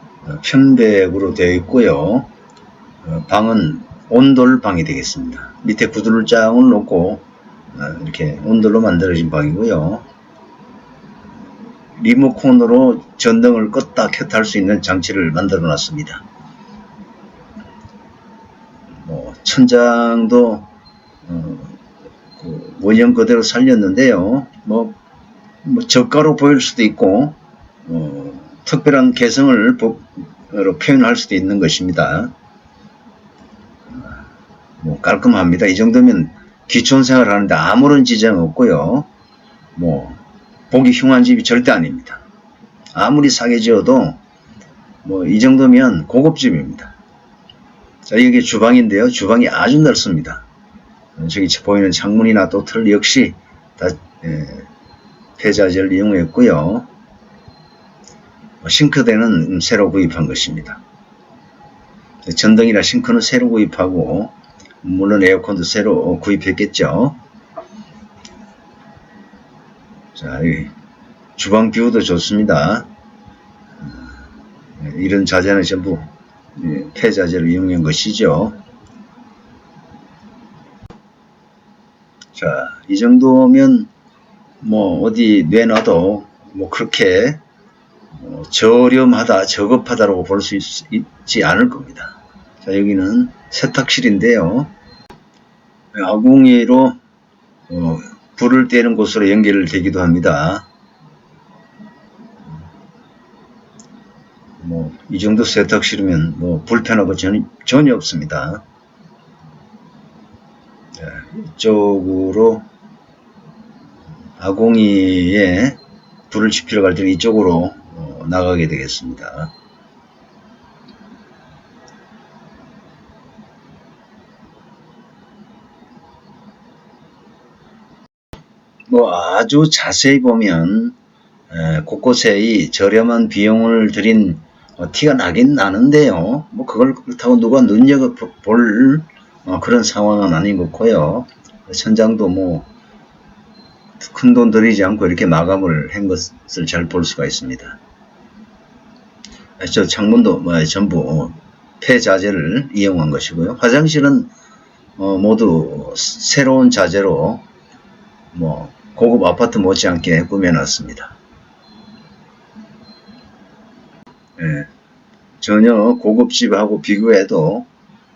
어, 편백으로 되어 있고요. 어, 방은 온돌 방이 되겠습니다. 밑에 구들장을 놓고 어, 이렇게 온돌로 만들어진 방이고요. 리모컨으로 전등을 껐다 켰다 할 수 있는 장치를 만들어 놨습니다. 뭐 천장도 어, 그 원형 그대로 살렸는데요. 뭐, 뭐 저가로 보일 수도 있고 어, 특별한 개성을 보- 으로 표현할 수도 있는 것입니다. 뭐 깔끔합니다. 이 정도면 기촌 생활 하는데 아무런 지장 없고요. 뭐 보기 흉한 집이 절대 아닙니다. 아무리 싸게 지어도 뭐 이 정도면 고급집입니다. 자, 이게 주방인데요. 주방이 아주 넓습니다. 어, 저기 보이는 창문이나 또 틀 역시 다 예, 폐자재를 이용했고요. 어, 싱크대는 음, 새로 구입한 것입니다. 전등이나 싱크는 새로 구입하고 물론 에어컨도 새로 구입했겠죠. 자, 이 주방 뷰도 좋습니다. 어, 이런 자재는 전부 예, 폐자재를 이용한 것이죠. 자, 이 정도면 뭐 어디 내놔도 뭐 그렇게 어, 저렴하다, 저급하다라고 볼 수 있지 않을 겁니다. 자, 여기는 세탁실인데요. 아궁이로 어, 불을 떼는 곳으로 연결되기도 합니다. 뭐 이 정도 세탁실이면 뭐 불편하고 전혀, 전혀 없습니다. 자, 이쪽으로 아궁이에 불을 지피러 갈 때는 이쪽으로 어, 나가게 되겠습니다. 뭐 아주 자세히 보면 에, 곳곳에 이 저렴한 비용을 들인 어, 티가 나긴 나는데요. 뭐 그걸 그렇다고 누가 눈여겨볼 어, 그런 상황은 아닌 것 같고요. 천장도 뭐 큰 돈 들이지 않고 이렇게 마감을 한 것을 잘 볼 수가 있습니다. 저 창문도 뭐 전부 어, 폐자재를 이용한 것이고요. 화장실은 어, 모두 새로운 자재로 뭐 고급 아파트 못지않게 꾸며놨습니다. 예, 전혀 고급집하고 비교해도